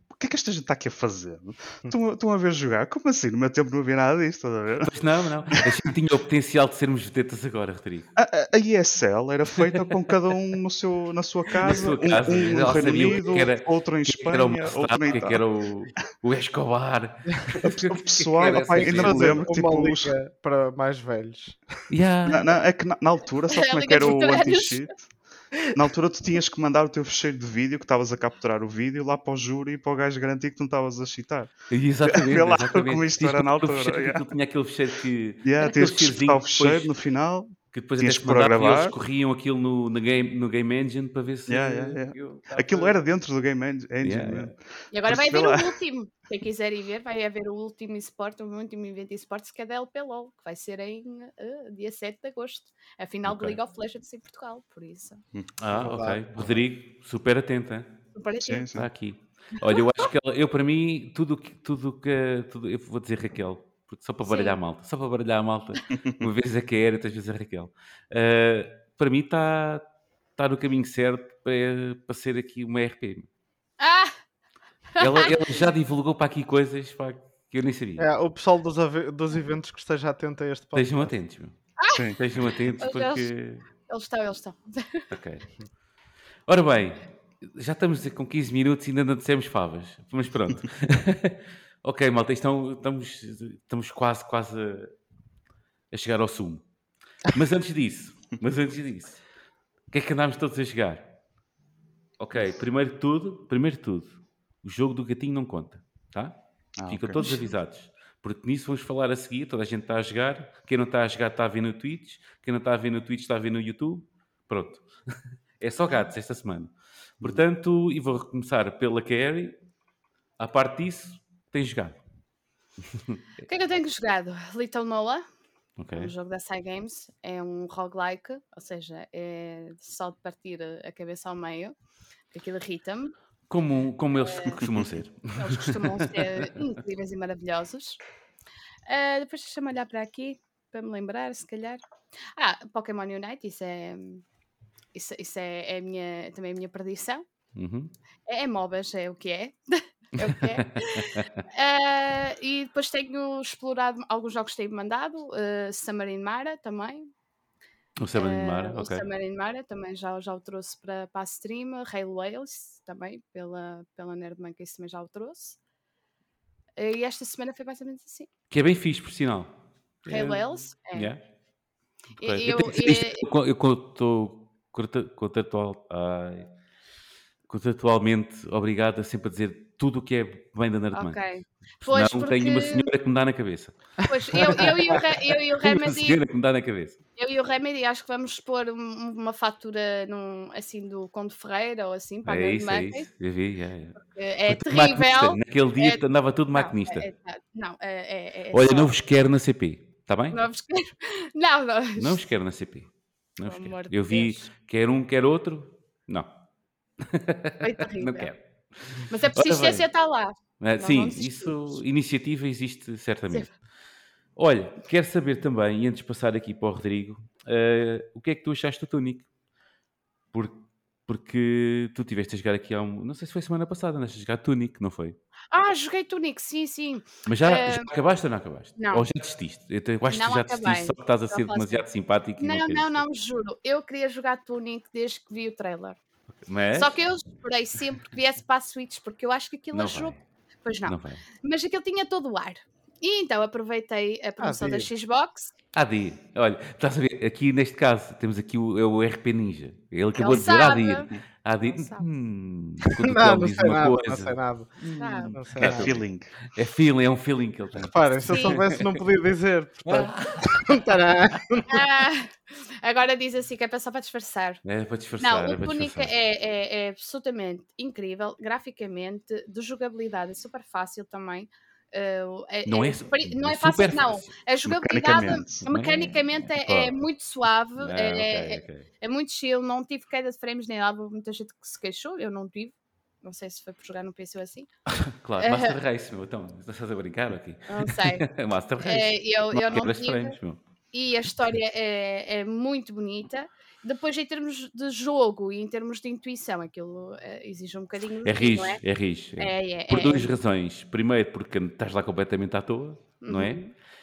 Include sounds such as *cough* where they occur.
O que é que esta gente está aqui a fazer? Estão, estão a ver jogar? Como assim? No meu tempo não havia nada disto, estás a ver? Pois não, não. A gente tinha o potencial de sermos vedetas agora, Rodrigo. A, a- a ESL era feita com cada um no seu, na sua casa, sua um- casa, um, ela no Reino Unido, era- outro em O que que era o Espanha, outro Mustafa, na o que é que era o, o Escobar. O pessoal, opá, assim, ainda me lembro uma tipo, os- liga para mais velhos. Yeah. Na- na- é que na, na altura, A como é que era o anti-cheat? Na altura tu tinhas que mandar o teu fecheiro de vídeo, que estavas a capturar o vídeo, lá para o júri e para o gajo garantir que tu não estavas a cheatar. Exatamente, *laughs* Vê lá exatamente. como isto Tinhas era na altura, fecheiro, yeah. tinha aquele fecheiro que. Yeah, tinhas que disputar o fecheiro no final. Que depois tinhas até que eles corriam aquilo no, no, game, no Game Engine para ver se. Yeah, yeah, yeah. aquilo era dentro do Game Engine. Yeah. E agora vai haver o último. Quem quiser ir ver, vai haver o último esporte, o último evento de esportes que é da LPLOL, que vai ser em eh, dia 7 de agosto. A final Ok. de League of Legends em Portugal, por isso. Ah, É ok. Rodrigo, super atento, hein? Super Sim, atento. sim. Está aqui. Olha, eu acho que ela- eu para mim, tudo que. Tudo que tudo, eu vou dizer Raquel, porque só para Sim. baralhar a malta. Só para baralhar a malta. *laughs* Uma vez é que é, outras vezes é Raquel. Ah, para mim está está no caminho certo para, para ser aqui uma RP. Ah! Ela, *laughs* ela já divulgou para aqui coisas pá, que eu nem sabia. É, o pessoal dos, dos eventos que esteja atento a este podcast. Estejam atentos, meu. Sim. Estejam atentos Eles- porque. Eles estão, eles estão. *laughs* Ok. Ora bem, já estamos com 15 minutos e ainda não dissemos favas. Mas pronto. Ok, malta, estão, estamos, estamos quase, quase a, a chegar ao sumo. Mas antes disso, *laughs* mas antes disso, o que é que andámos todos a jogar? Ok, primeiro de tudo, primeiro de tudo, o jogo do gatinho não conta, tá? Ah, Ficam ok. todos avisados. Porque nisso vamos falar a seguir, toda a gente está a jogar. Quem não está a jogar está a ver no Twitch. Quem não está a ver no Twitch está a ver no YouTube. Pronto. *laughs* É só gatos esta semana. Portanto, e vou começar pela Carrie. À parte disso, tem jogado. O que é que eu tenho jogado? Little Noah, Ok. um jogo da Sai Games. É um roguelike, ou seja, é só de partir a cabeça ao meio. Aquilo irrita-me. Como, como eles costumam ser. *laughs* Eles costumam ser *laughs* incríveis e maravilhosos. Ah, depois deixa-me olhar para aqui, para me lembrar, se calhar. Ah, Pokémon Unite, isso é. Isso, isso é, é minha, também a minha perdição. Uhum. É, é MOBAs, é o que é. *laughs* é o que é. Ah, e depois tenho explorado alguns jogos que tenho mandado. Uh, Submarine Mara também. O Sabrina Ah, Mara, O ok. Submarine Mara também já, já o trouxe para, para a stream. Rail Wales também, pela, pela Nerd Monkeys também já o trouxe. E esta semana foi mais ou menos assim. Que é bem fixe, por sinal. Rail É- Wales, é. Yeah. Que eu co- eu estou contratual, ai, contratualmente obrigado a sempre a dizer tudo o que é bem da Nerdman. Ok. Senão Pois, tenho uma porque- senhora que me dá na cabeça. Pois, eu, eu, e o, eu e o *laughs* Tenho uma Remedy senhora que me dá na cabeça. Eu e o Remedy acho que vamos pôr um- uma fatura num, assim do Conde Ferreira ou assim para a É Nerd isso, é isso. Eu vi, é, é. É, é maquinista. terrível. Naquele dia É- andava tudo Não, maquinista. é- é- não, é, é, é Olha, só- não vos quero na CP, está bem? não vos quero- *laughs* Não, não. Não vos quero na CP. Não vos quero. Eu vi, Deus. quer um, quer outro. Não. Foi *laughs* terrível. não quero. Mas a persistência está lá. Ah, sim, não isso, iniciativa existe certamente. Olha, quero saber também, e antes de passar aqui para o Rodrigo, ah, o que é que tu achaste do Tunic? Por- porque tu estiveste a jogar aqui há um. Não sei se foi semana passada, andaste a jogar Tunic, não foi? Ah, joguei Tunic, sim, sim. Mas já, Eh, já acabaste ou não acabaste? não. Ou já desististe? Eu acho que Não já desististe, só que estás a ser demasiado simpático. Não, não, ser. não, juro. Eu queria jogar Tunic desde que vi o trailer. Mas Só que eu esperei sempre que viesse para a Switch, porque eu acho que aquilo não é jogo. vai, Pois não. não vai. Mas aquilo tinha todo o ar. E então aproveitei a promoção da viu. Xbox AD. Olha, estás a ver, aqui neste caso temos aqui o, é o RP Ninja. Ele acabou Ele de dizer sabe. AD. AD. Ele sabe. Hum, *laughs* Não, não sei nada, não coisa. sei nada. Não sei É nada. feeling. É feeling, é um feeling que ele tem. Reparem, se eu soubesse não podia dizer. Portanto, Ah. *laughs* Ah, agora diz assim que é para só para disfarçar. é para disfarçar. Não, é o para Túnica disfarçar. é, é, é absolutamente incrível, graficamente, de jogabilidade é super fácil também. Eh, é- Não é, super- não é fácil, não. A jogabilidade Mecanicamente. mecanicamente é, é Pá. muito suave, Ah, é, ok, é- ok. é muito chill, não tive queda de frames nem nada, muita gente que se queixou, eu não tive. Não sei se foi por jogar no PC ou assim. *laughs* Claro, Master Race, meu. Então, estás a brincar aqui? Não sei. *laughs* Master Race. É, eu, não eu não tive. frames, e a história é, é muito bonita. Depois, em termos de jogo e em termos de intuição, aquilo eh, exige um bocadinho É rijo, é? é rijo. é. É, é, Por é, duas é. razões. Primeiro, porque estás lá completamente à toa, não é? Uhum.